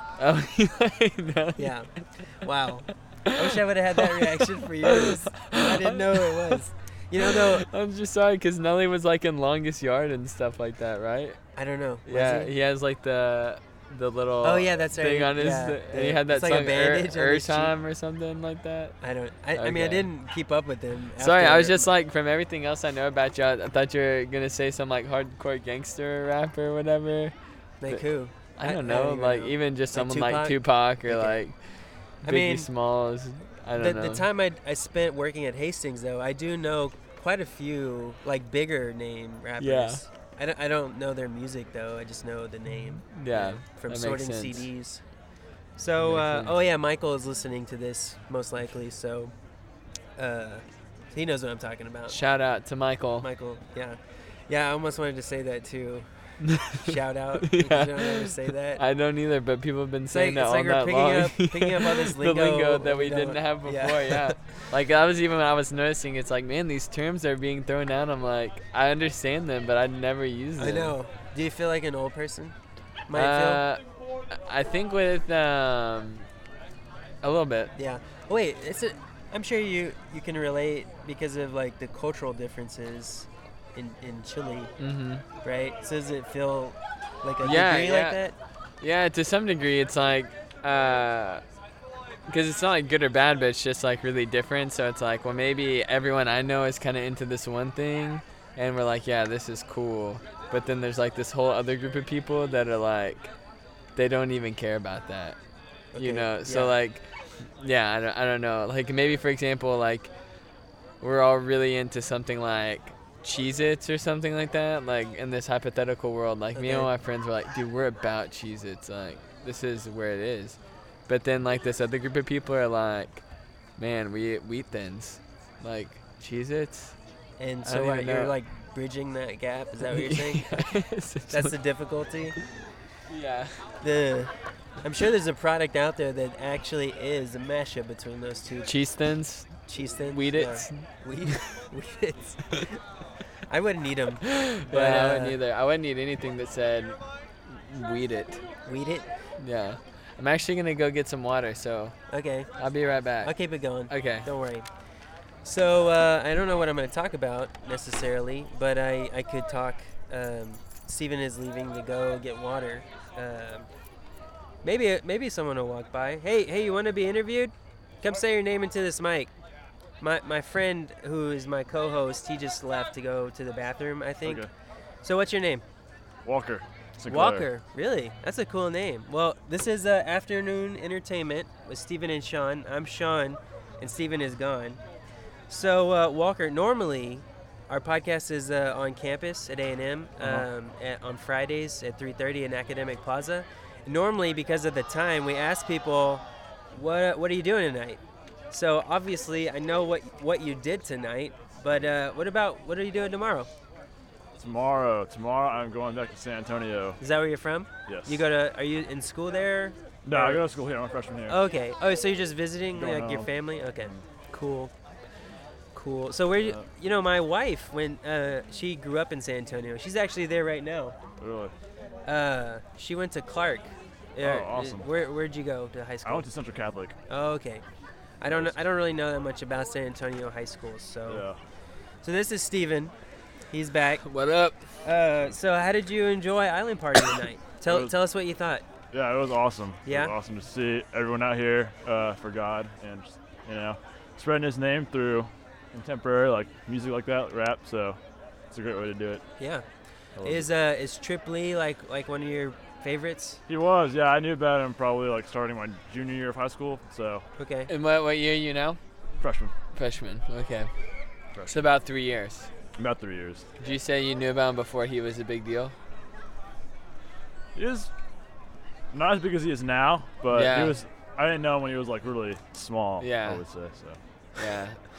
Oh, you like Nelly? Yeah. Wow. I wish I would have had that reaction for years. I didn't know who it was. You know, though. I'm just sorry, cause Nelly was like in Longest Yard and stuff like that, right? I don't know. Was yeah, he? he? has like the the little Oh, yeah, that's right. thing on his Yeah, th- and he yeah. had that It's like a song Ur- bandage on his cheek. Urtime or something like that. I don't. I, I mean, I Okay. didn't keep up with him. Sorry, I was after- just like from everything else I know about you, I, I thought you were gonna say some like hardcore gangster rap or whatever. like who? I don't I know, even like know. even just Like someone like Tupac or Okay. like I Biggie mean, Smalls. I don't the, know. the time I, I spent working at Hastings, though, I do know quite a few like bigger name rappers. Yeah. I don't, I don't know their music though. I just know the name. yeah, you know, From that sorting makes sense. CDs. So, That uh, makes sense. oh yeah, Michael is listening to this most likely. So, uh, he knows what I'm talking about. Shout out to Michael. Michael, yeah, yeah. I almost wanted to say that too. Shout out. Yeah. You don't ever say that. I don't either, but people have been saying like- that all it's like night we're long. picking up- picking up all this the lingo lingo that we we didn't don't- have before. yeah. Yeah. like that was even when I was noticing. It's like, man, these terms are being thrown out. I'm like, I understand them, but I never use them. I know. Do you feel like an old person? Might Uh, I think with um, a little bit. feel. Yeah. Wait, it's a. I'm sure you you can relate because of like the cultural differences in in Chile, hmm right? So does it feel like a Yeah, degree yeah. like that? Yeah, to some degree, it's like. Uh, because it's not like good or bad, but it's just like really different. So it's like, well, maybe everyone I know is kind of into this one thing, and we're like, yeah, this is cool. But then there's like this whole other group of people that are like, they don't even care about that, Okay, you know? So yeah. like, yeah, I don't, I don't know. Like maybe for example, like we're all really into something like Cheez-Its or something like that. Like in this hypothetical world, like me and Okay. all my friends were like, dude, we're about Cheez-Its. Like this is where it is. But then like this other group of people are like, man, we eat wheat thins, like Cheez-Its. And I so don't what, even you're know. like bridging that gap. Is that what you're saying? That's the difficulty. yeah. The I'm sure there's a product out there that actually is a mashup between those two Cheese thins, cheese thins. wheat its. Wheat, wheat I wouldn't eat them. But I wouldn't uh, either. I wouldn't eat anything that said wheat it. Wheat it. Yeah. I'm actually gonna go get some water, so Okay, I'll be right back. I'll keep it going. Okay. Don't worry. So uh, I don't know what I'm going to talk about necessarily, but I, I could talk. Um, Steven is leaving to go get water. Um, maybe maybe someone will walk by. Hey hey, you want to be interviewed? Come say your name into this mic. My my friend who is my co-host, he just left to go to the bathroom. I think. Okay. So what's your name? Walker. Sinclair. Walker, really? That's a cool name. Well, this is uh, Afternoon Entertainment with Steven and Sean. I'm Sean, and Steven is gone. So, uh, Walker, normally our podcast is uh, on campus at A&M um, at, on Fridays at 3.30 in Academic Plaza. Normally, because of the time, we ask people, what, what are you doing tonight? So, obviously, I know what, what you did tonight, but uh, what about, what are you doing tomorrow? Tomorrow, tomorrow I'm going back to San Antonio. Is that where you're from? Yes. You go to, are you in school there? No, I go to school here. I'm a freshman here. Okay. Oh, so you're just visiting Going like your home. Mm-hmm. family? Okay. Cool. Cool. So where you, Yeah. you know my wife when uh, she grew up in San Antonio. She's actually there right now. Really? Uh, she went to Clark. Yeah, Oh, awesome. Where where'd you go to high I school? went to Central Catholic. oh, okay. I don't know, I don't really know that much about San Antonio high schools. So Yeah. so this is Steven. He's back. What up? Uh, so how did you enjoy Island Party tonight? It Tell was- tell us what you thought. Yeah, it was awesome. Yeah? It was awesome to see everyone out here uh, for God and just, you know spreading His name through contemporary like music like that, rap. So it's a great way to do it. Yeah. I loved Is uh is Trip Lee like like one of your favorites? He was, yeah. I knew about him probably like starting my junior year of high school, so Okay. And what what year you now? freshman, Freshman. Okay. It's about three years. about three years. Did you say you knew about him before he was a big deal? He is not as big as he is now, but Yeah. he was. I didn't know him when he was like really small. Yeah. I would say so. Yeah.